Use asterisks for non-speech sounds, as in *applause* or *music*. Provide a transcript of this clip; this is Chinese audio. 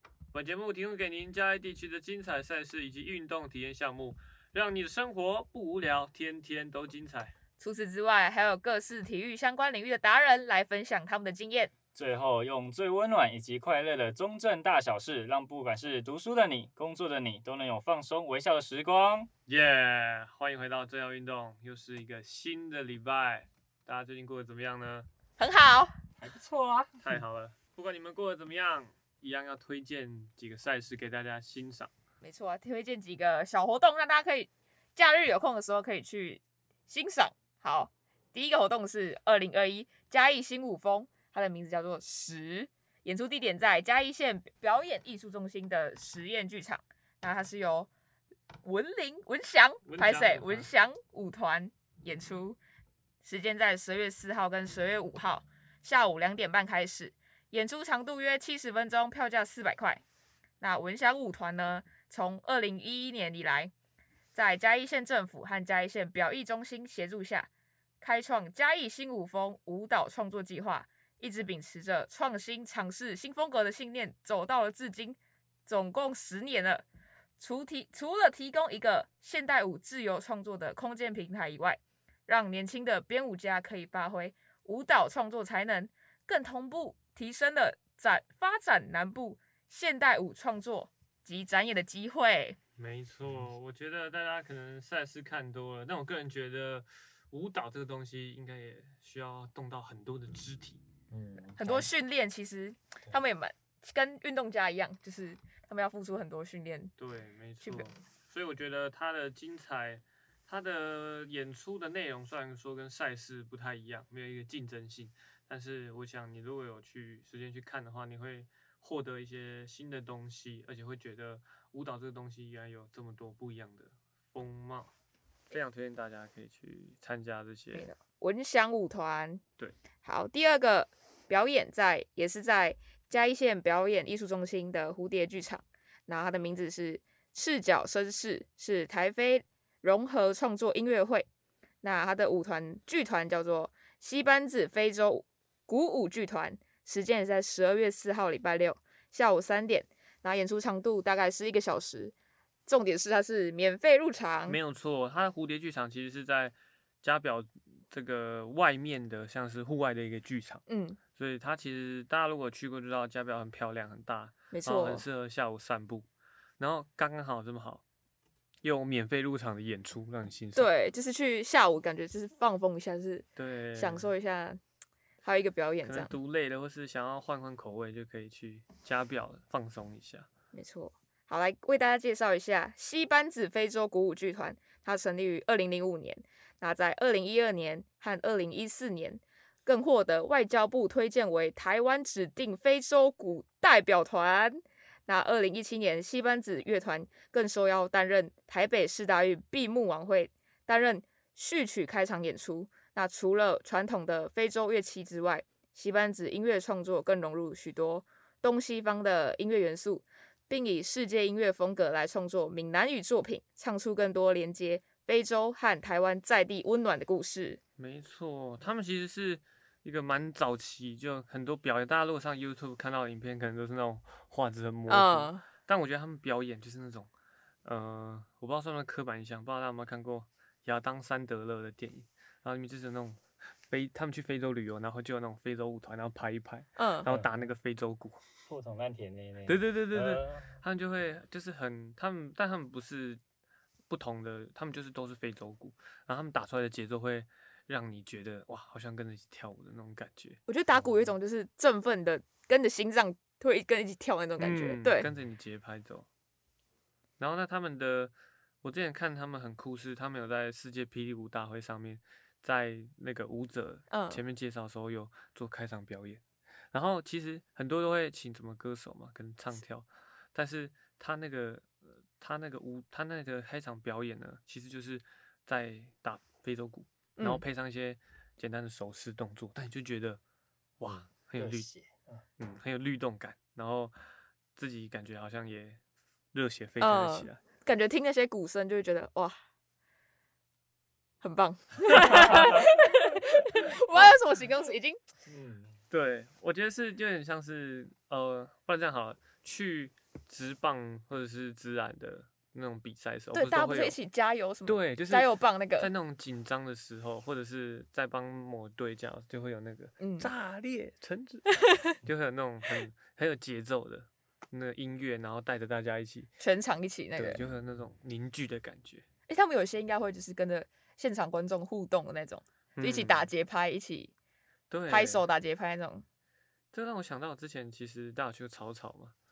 本节目提供给您嘉义地区的精彩赛事以及运动体验项目，让你的生活不无聊，天天都精彩。除此之外，还有各式体育相关领域的达人来分享他们的经验。最后用最温暖以及快乐的中正大小事，让不管是读书的你、工作的你，都能有放松微笑的时光。耶、欢迎回到正要运动，又是一个新的礼拜，大家最近过得怎么样呢？很好，还不错啊，太好了，不管你们过得怎么样，一样要推荐几个赛事给大家欣赏。没错，啊推荐几个小活动，让大家可以假日有空的时候可以去欣赏。好，第一个活动是二零二一嘉义新舞风，它的名字叫做十，演出地点在嘉义县表演艺术中心的实验剧场。那它是由文林文祥文拍祥摄舞团文祥舞团演出，时间在十月四号跟十月五号下午两点半开始，演出长度约七十分钟，票价四百块。那文祥舞团呢，从二零一一年以来，在嘉义县政府和嘉义县表艺中心协助下，开创嘉义新舞风舞蹈创作计划，一直秉持着创新、尝试新风格的信念，走到了至今，总共十年了。除提除了提供一个现代舞自由创作的空间平台以外，让年轻的编舞家可以发挥舞蹈创作才能，更同步提升了展发展南部现代舞创作及展演的机会。没错，我觉得大家可能赛事看多了，但我个人觉得舞蹈这个东西应该也需要动到很多的肢体。嗯，很多训练其实他们也蛮跟运动家一样，就是他们要付出很多训练。对，没去错表。所以我觉得它的精彩，它的演出的内容虽然说跟赛事不太一样，没有一个竞争性，但是我想你如果有去时间去看的话，你会获得一些新的东西，而且会觉得舞蹈这个东西原来有这么多不一样的风貌，非常推荐大家可以去参加这对些。文祥舞团。对，好，第二个表演在也是在嘉义县表演艺术中心的蝴蝶剧场，然后它的名字是赤脚绅士，是台非融合创作音乐会。那它的舞团剧团叫做西班子非洲鼓舞剧团，时间也是在十二月四号礼拜六下午三点，然后演出长度大概是一个小时，重点是它是免费入场，没有错，它的蝴蝶剧场其实是在加表这个外面的，像是户外的一个剧场。嗯，所以它其实大家如果去过就知道，加表很漂亮，很大，没然后哦错很，适合下午散步。然后刚刚好这么好，又有免费入场的演出让你欣赏，对，就是去下午感觉就是放风一下，就是对，享受一下，还有一个表演可能这样，读累了或是想要换换口味，就可以去加表放松一下。没错。好，来为大家介绍一下西班子非洲鼓舞剧团，它成立于二零零五年，那在二零一二年和二零一四年更获得外交部推荐为台湾指定非洲鼓代表团。那二零一七年，西班子乐团更受邀担任台北市大运闭幕晚会，担任序曲开场演出。那除了传统的非洲乐器之外，西班子音乐创作更融入许多东西方的音乐元素，并以世界音乐风格来创作闽南语作品，唱出更多连接非洲和台湾在地温暖的故事。没错，他们其实是一个蛮早期，就很多表演，大家如果上 YouTube 看到的影片，可能都是那种画质很模糊，嗯，但我觉得他们表演就是那种，呃，我不知道算不算刻板印象，不知道大家有没有看过亚当·山德勒的电影，然后里面就是有那种非他们去非洲旅游，然后就有那种非洲舞团，然后排一排，嗯，然后打那个非洲鼓，破桶烂铁那那，对对对对对，呃他们就会就是很他们，但他们不是不同的，他们就是都是非洲鼓，然后他们打出来的节奏会让你觉得哇，好像跟着一起跳舞的那种感觉，我觉得打鼓有哦一种就是振奋的，跟着心脏会跟一起跳那种感觉。嗯对，跟着你节拍走。然后那他们的，我之前看他们很酷是，他们有在世界霹雳舞大会上面，在那个舞者嗯前面介绍的时候有做开场表演。然后其实很多都会请什么歌手嘛，跟唱跳，但是他那个呃他那个舞他那个开场表演呢，其实就是在打非洲鼓，然后嗯配上一些简单的手势动作，但你就觉得哇很有热律血嗯嗯，很有律动感，然后自己感觉好像也热血沸腾了起嗯来。感觉 *laughs* 听那些鼓声就会觉得哇，很棒。我不知道为什么形容词，已经嗯，对，我觉得是有点像是呃，不然这样好了，去直棒或者是直篮的那种比赛的时候，对是大家都不会是有一起加油什么？对，就是加油棒那个在那种紧张的时候，或者是在帮某队加油，就会有那个嗯，炸裂橙 *laughs* 子，就会有那种很很有节奏的那个音乐，然后带着大家一起，全场一起那个对，。就会有那种凝聚的感觉，哎，他们有些应该会就是跟着现场观众互动的那种，就一起打嗯节拍，一起对拍手。打节拍那种。这让我想到我之前其实大家有去过草草嘛，